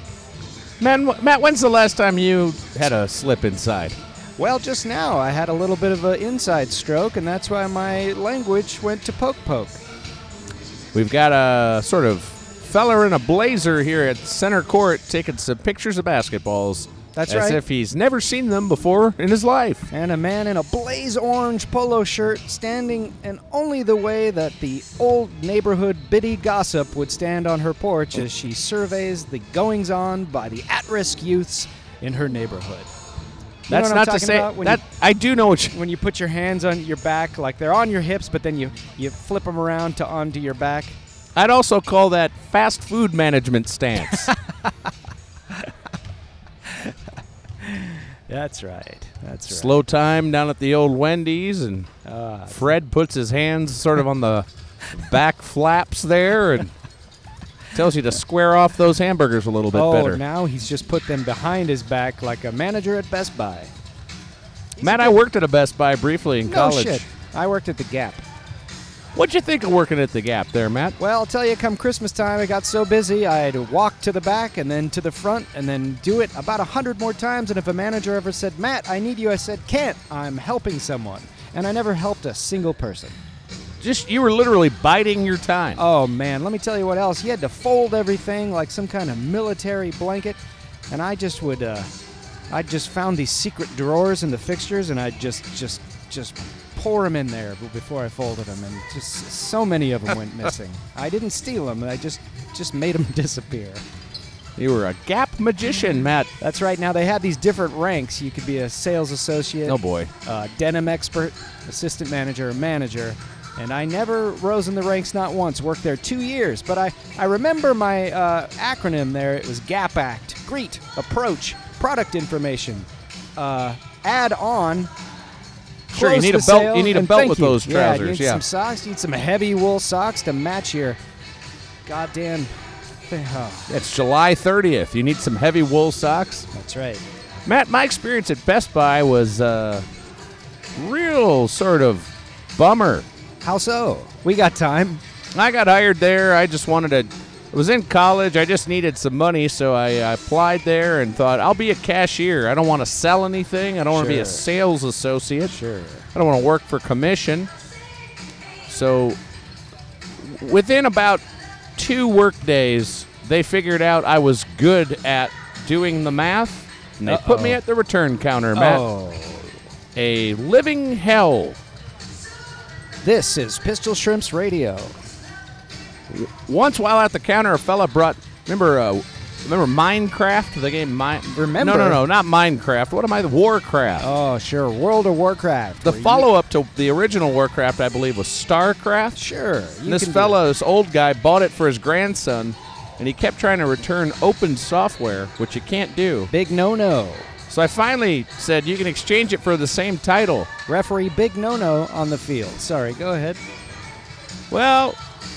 man. wh- Matt, when's the last time you had a slip inside? Well, just now I had a little bit of an inside stroke, and that's why my language went to poke poke. We've got a sort of fella in a blazer here at center court taking some pictures of basketballs. That's as right. if he's never seen them before in his life. and a man in a blaze orange polo shirt standing in only the way that the old neighborhood biddy gossip would stand on her porch as she surveys the goings on by the at risk youths in her neighborhood. You know That's what I'm not to talking say about? when that I do know what you, you, when you put your hands on your back, like they're on your hips, but then you, you flip them around to onto your back. I'd also call that fast food management stance. That's right. That's right. Slow time down at the old Wendy's and Ah. Fred puts his hands sort of on the back flaps there and tells you to square off those hamburgers a little bit oh, better. now he's just put them behind his back like a manager at Best Buy. Matt, I worked at a Best Buy briefly in No college. shit. I worked at the Gap. What'd you think of working at the Gap there, Matt? Well, I'll tell you, come Christmas time, I got so busy, I'd walk to the back and then to the front and then do it about a hundred more times. And if a manager ever said, Matt, I need you, I said, can't. I'm helping someone. And I never helped a single person. Just you were literally biding your time. Oh, man, let me tell you what else. You had to fold everything like some kind of military blanket. And I just would, uh, I just found these secret drawers in the fixtures and I'd just, just just pour them in there b- before I folded them, and just so many of them went missing. I didn't steal them; I just just made them disappear. You were a gap magician, Matt. That's right. Now they had these different ranks. You could be a sales associate, Oh boy. uh, denim expert, assistant manager, and manager. And I never rose in the ranks, not once. Worked there two years, but I, I remember my uh, acronym there. It was GAP Act, greet, approach, product information, uh, add on. Sure, you close need the a belt- sale, you need a and belt thank with you. those Yeah, you trousers, need yeah. some socks. You need some heavy wool socks to match your goddamn. Thing. Oh, It's July 30th. You need some heavy wool socks. that's right. Matt, my experience at Best Buy was uh, real sort of bummer. How so? We got time. I got hired there. I just wanted to. I was in college. I just needed some money, so I, I applied there and thought I'll be a cashier. I don't want to sell anything. I don't want to be a Sure. sales associate. Sure. I don't want to work for commission. So, within about two work days, they figured out I was good at doing the math, and they put me Uh-oh. at the return counter, Matt. Oh. A living hell. This is Pistol Shrimps Radio. Once while at the counter, a fella brought. Remember, uh, remember Minecraft, the game. Mine. Remember? No, no, no, not Minecraft. What am I? Warcraft. Oh, sure. World of Warcraft. the where you- follow-up to the original Warcraft, I believe, was StarCraft. Sure. you And this can do fella, this old guy, bought it for his grandson, and he kept trying to return open software, which you can't do. it. Big no no. So I finally said, "You can exchange it for the same title." Referee Big No No on the field. Sorry, go ahead. Well,